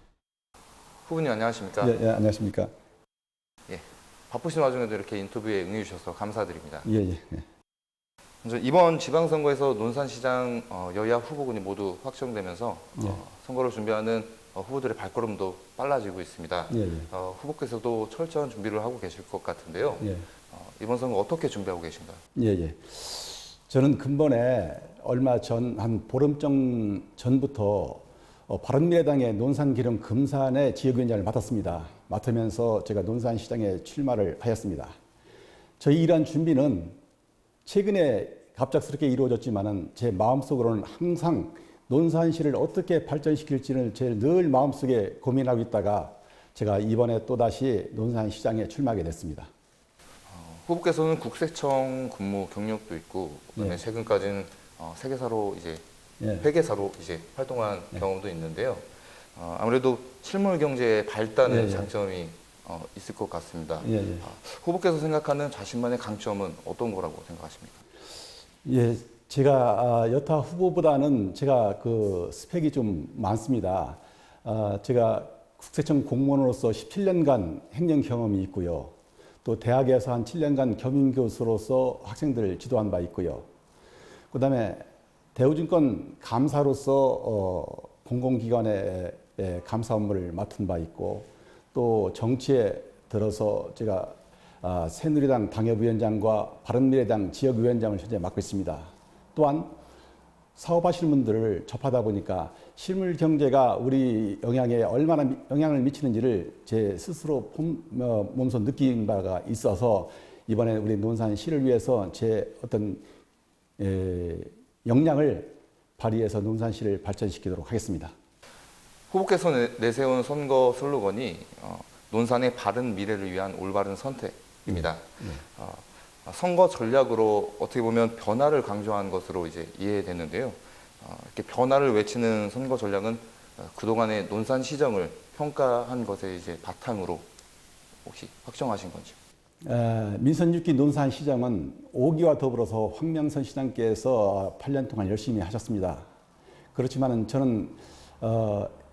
후보님 안녕하십니까? 예, 예, 안녕하십니까? 예, 바쁘신 와중에도 이렇게 인터뷰에 응해 주셔서 감사드립니다. 예, 예. 예. 먼저 이번 지방선거에서 논산시장 어, 여야 후보군이 모두 확정되면서 예. 어, 선거를 준비하는 어, 후보들의 발걸음도 빨라지고 있습니다. 예, 예. 어, 후보께서도 철저한 준비를 하고 계실 것 같은데요. 예. 어, 이번 선거 어떻게 준비하고 계신가요? 예, 예. 저는 근본에 얼마 전, 한 보름쯤 전부터 어, 바른미래당의 논산기령 금산의 지역위원장을 맡았습니다. 맡으면서 제가 논산시장에 출마를 하였습니다. 저희 이러한 준비는 최근에 갑작스럽게 이루어졌지만은 제 마음속으로는 항상 논산시를 어떻게 발전시킬지를 제일 늘 마음속에 고민하고 있다가 제가 이번에 또다시 논산시장에 출마하게 됐습니다. 후보께서는 국세청 근무 경력도 있고 그다음에 예. 최근까지는 어, 세계사로 이제 예. 회계사로 이제 활동한 경험도 있는데요. 어, 아무래도 실물 경제의 발달은. 장점이 어, 있을 것 같습니다. 후보께서 생각하는 자신만의 강점은 어떤 거라고 생각하십니까? 예, 제가 아, 여타 후보보다는 제가 그 스펙이 좀 많습니다. 아, 제가 국세청 공무원으로서 17년간 행정 경험이 있고요. 또 대학에서 한 7년간 겸임 교수로서 학생들을 지도한 바 있고요. 그 다음에 대우증권 감사로서 어, 공공기관의 에, 감사 업무를 맡은 바 있고 또 정치에 들어서 제가 아, 새누리당 당협위원장과 바른미래당 지역위원장을 현재 맡고 있습니다. 또한 사업하시는 분들을 접하다 보니까 실물 경제가 우리 영향에 얼마나 미- 영향을 미치는지를 제 스스로 폼, 어, 몸소 느낀 바가 있어서 이번에 우리 논산 시를 위해서 제 어떤 에, 역량을 발휘해서 논산 시를 발전시키도록 하겠습니다. 후보께서 내- 내세운 선거 슬로건이 어, 논산의 바른 미래를 위한 올바른 선택입니다. 어, 선거 전략으로 어떻게 보면 변화를 강조한 것으로 이제 이해되는데요. 어, 이렇게 변화를 외치는 선거 전략은 어, 그동안의 논산 시정을 평가한 것에 이제 바탕으로 혹시 확정하신 건지. 에, 민선 6기 논산 시장은 5기와 더불어서 황명선 시장께서 8년 동안 열심히 하셨습니다. 그렇지만 저는 어,